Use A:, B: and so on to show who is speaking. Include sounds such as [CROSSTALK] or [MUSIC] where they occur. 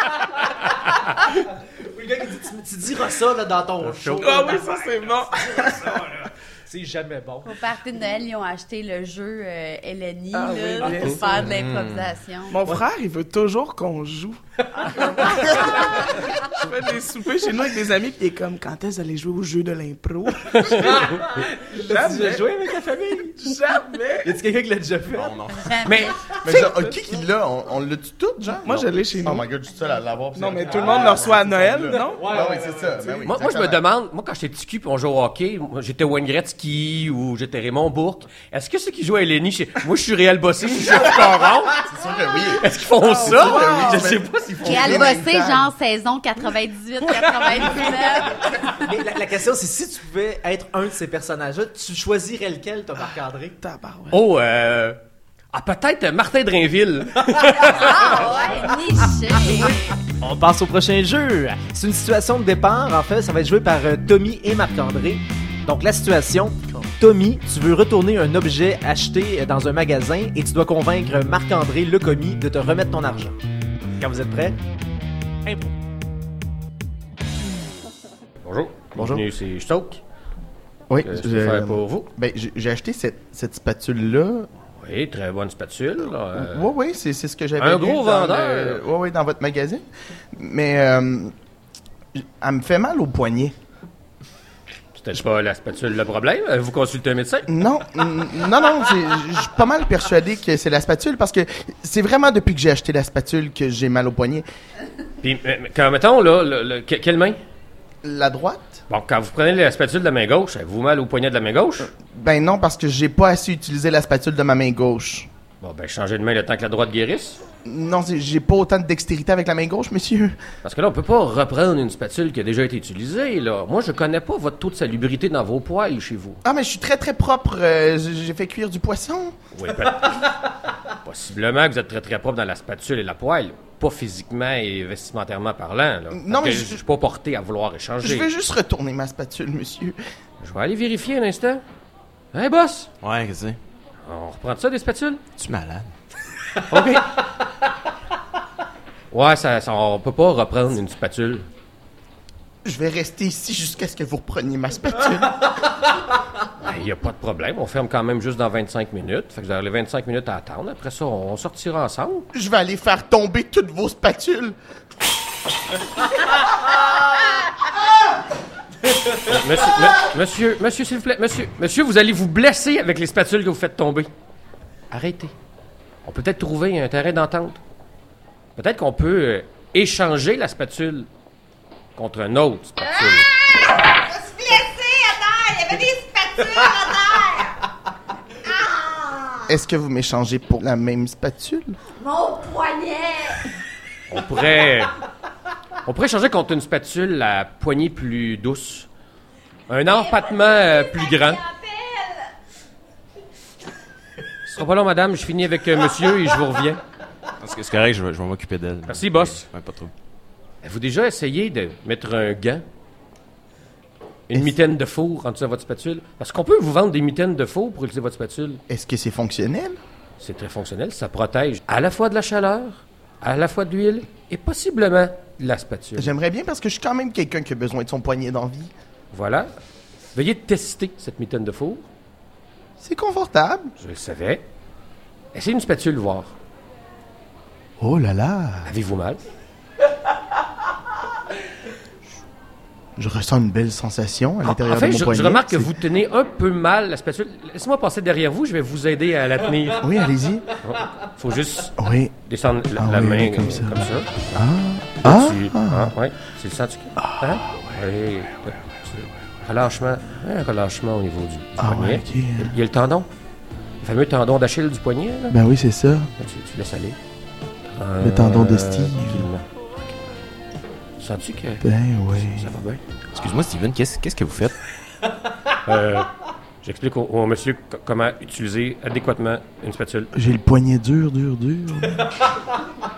A: Ou le gars qui dit, tu, tu diras ça là, dans ton show.
B: [LAUGHS] ah oui, ça c'est bon.
A: C'est jamais bon.
C: Au party de Noël, ils ont acheté le jeu euh, Eleni
B: Ah
C: là,
B: oui,
C: pour
B: bien
C: faire de
D: Mm.
C: l'improvisation.
B: Mon frère, il veut toujours qu'on joue. [LAUGHS] Je fais des soupers chez nous avec des amis, puis il est comme, quand est-ce que vous allez jouer au jeu de
A: [LAUGHS]
B: l'impro?
A: Tu veux jouer avec ta famille?
B: Jamais!
A: Y a-tu quelqu'un qui l'a déjà fait?
C: Jamais.
E: Mais
D: Mais genre, ah, qui qui l'a? On, on l'a tu tout, genre?
B: Moi,
D: Non.
B: je l'ai chez
A: Ah,
D: Oh
B: nous.
D: my god, je suis seul à l'avoir.
B: Non, mais tout le monde le reçoit à Noël, non?
D: Ouais, oui, c'est ça. Ben oui,
E: moi, moi, je me
D: exactement.
E: demande, moi, quand j'étais petit cul puis on jouait au hockey, moi, j'étais Wayne Gretzky ou j'étais Raymond Bourque, est-ce que ceux qui jouent à Eleni, chez- moi, je suis réel bossé, je suis chef coron,
D: C'est sûr que oui.
E: est-ce qu'ils font ça?
D: sûr que oui,
E: Je
D: mais-
E: sais pas s'ils font
C: Et
D: Et
C: elle
D: en même
C: bossait
D: temps-
C: genre saison 98-99.
A: Mais la, la question, c'est si tu pouvais être un de ces personnages-là, tu choisirais lequel, toi, Marc-André?
B: Tabarouette.
E: Oh, euh... Ah, peut-être euh, Martin Drainville.
C: Ah ouais, niché.
A: On passe au prochain jeu. C'est une situation de départ. En fait, ça va être joué par euh, Tommy et Marc-André. Donc, la situation, Tommy, tu veux retourner un objet acheté euh, dans un magasin et tu dois convaincre euh, Marc-André, le commis, de te remettre ton argent. Quand vous êtes prêts, impro.
E: Bonjour.
D: Bonjour.
E: Bienvenue, C'est Stoke.
D: Oui,
E: Qu'est-ce que je
D: j'ai-
E: peux faire pour vous?
D: ben, j'ai j'ai acheté cette, cette spatule-là.
E: Oui, très bonne spatule. euh,
D: Oui, oui, c'est c'est ce que j'avais
E: un
D: lu
E: gros
D: dans
E: vendeur.
D: le- Oui, oui, dans votre magazine. Mais euh, j- elle me fait mal au poignet.
E: C'est peut-être pas la spatule le problème. Euh, Vous consultez un médecin?
D: Non, n- non, non, c'est- je suis pas mal persuadé que c'est la spatule parce que c'est vraiment depuis que j'ai acheté la spatule que j'ai mal au poignet.
E: Puis, mais- mais quand, mettons, là, le- le- que- quelle main?
D: La droite?
E: Bon, quand vous prenez la spatule de la main gauche, avez-vous mal au poignet de la main gauche?
D: Ben non, parce que j'ai pas assez utilisé la spatule de ma main gauche.
E: Bon, ben, changez de main le temps que la droite guérisse.
D: Non, c'est- j'ai pas autant de dextérité avec la main gauche, monsieur.
E: Parce que là, on peut pas reprendre une spatule qui a déjà été utilisée, là. Moi, je connais pas votre taux de salubrité dans vos poils chez vous.
D: Ah, mais je suis très très propre. euh, j- j'ai fait cuire du poisson.
E: Oui, peut- [LAUGHS] Possiblement que vous êtes très très propre dans la spatule et la poêle. Pas physiquement et vestimentairement parlant. Là.
D: Non,
E: Parce
D: mais
E: que
D: je-
E: je suis pas porté à vouloir échanger.
D: Je veux juste retourner ma spatule, monsieur.
E: Je vais aller vérifier un instant. Hein, boss?
F: Ouais, qu'est-ce que
E: On reprend ça, des
D: [LAUGHS]
E: spatules?
F: c'est? Tu malade?
E: OK. ouais, ça, ça- on peut pas reprendre une spatule.
D: Je vais rester ici jusqu'à ce que vous repreniez ma spatule.
E: Il n'y a pas de problème. On ferme quand même juste dans 25 minutes. Fait que vous avez les 25 minutes à attendre. Après ça, on sortira ensemble.
D: Je vais aller faire tomber toutes vos spatules.
E: Monsieur, me- monsieur, monsieur, s'il vous plaît, monsieur, monsieur, vous allez vous blesser avec les spatules que vous faites tomber. Arrêtez. On peut peut-être trouver un terrain d'entente. Peut-être qu'on peut euh, échanger la spatule contre un autre spatule.
C: Je suis blessée à terre! Il y avait des spatules à terre!
D: Est-ce que vous m'échangez pour la même spatule?
C: Mon poignet!
E: On pourrait, euh, on pourrait changer contre une spatule la poignée plus douce, un empattement euh, plus grand. Ce sera pas long, madame. Je finis avec euh, monsieur et je vous reviens.
F: Parce que c'est correct, je vais, je vais m'occuper d'elle.
E: Merci, boss.
F: Ouais, pas trop.
E: Avez-vous déjà essayé de mettre un gant, une mitaine de four en dessous de votre spatule? Parce qu'on peut vous vendre des mitaines de four pour utiliser votre spatule.
D: Est-ce que c'est fonctionnel?
E: C'est très fonctionnel. Ça protège à la fois de la chaleur, à la fois de l'huile et possiblement de la spatule.
D: J'aimerais bien parce que je suis quand même quelqu'un qui a besoin de son poignet d'envie.
E: Voilà. Veuillez tester cette mitaine de four.
D: C'est confortable.
E: Je le savais. Essayez une spatule, voir.
D: Oh là là!
E: Avez-vous mal?
D: Je ressens une belle sensation à l'intérieur
E: Ah, en fait,
D: de mon
E: je,
D: poignet.
E: je remarque que
D: C'est-
E: vous tenez un peu mal la spatule. Laissez-moi passer derrière vous, je vais vous aider à la
D: [LAUGHS]
E: tenir.
D: Oui, allez-y.
E: Faut juste
D: Oui.
E: descendre la,
D: Ah
E: la
D: oui,
E: main
D: oui, comme
E: euh,
D: ça.
E: Comme ça.
D: Ah!
E: Tu- ah, ouais. C'est le sens du Hein? Oui. Relâchement. Un relâchement au niveau du, du
D: Ah
E: poignet.
D: ouais, ok.
E: Il y a le tendon. Le fameux tendon d'Achille du poignet. Là.
D: Ben oui, c'est ça.
E: Là, tu, tu laisses aller. Euh,
D: Le tendon de Steve.
E: tranquillement. Sens-tu que
D: Ben oui.
E: ça va bien?
F: Excuse-moi, Steven, qu'est-ce qu'est-ce que vous faites?
E: Euh, J'explique au, au monsieur co- comment utiliser adéquatement une spatule.
D: J'ai le poignet dur,
E: [LAUGHS]
D: dur, dur.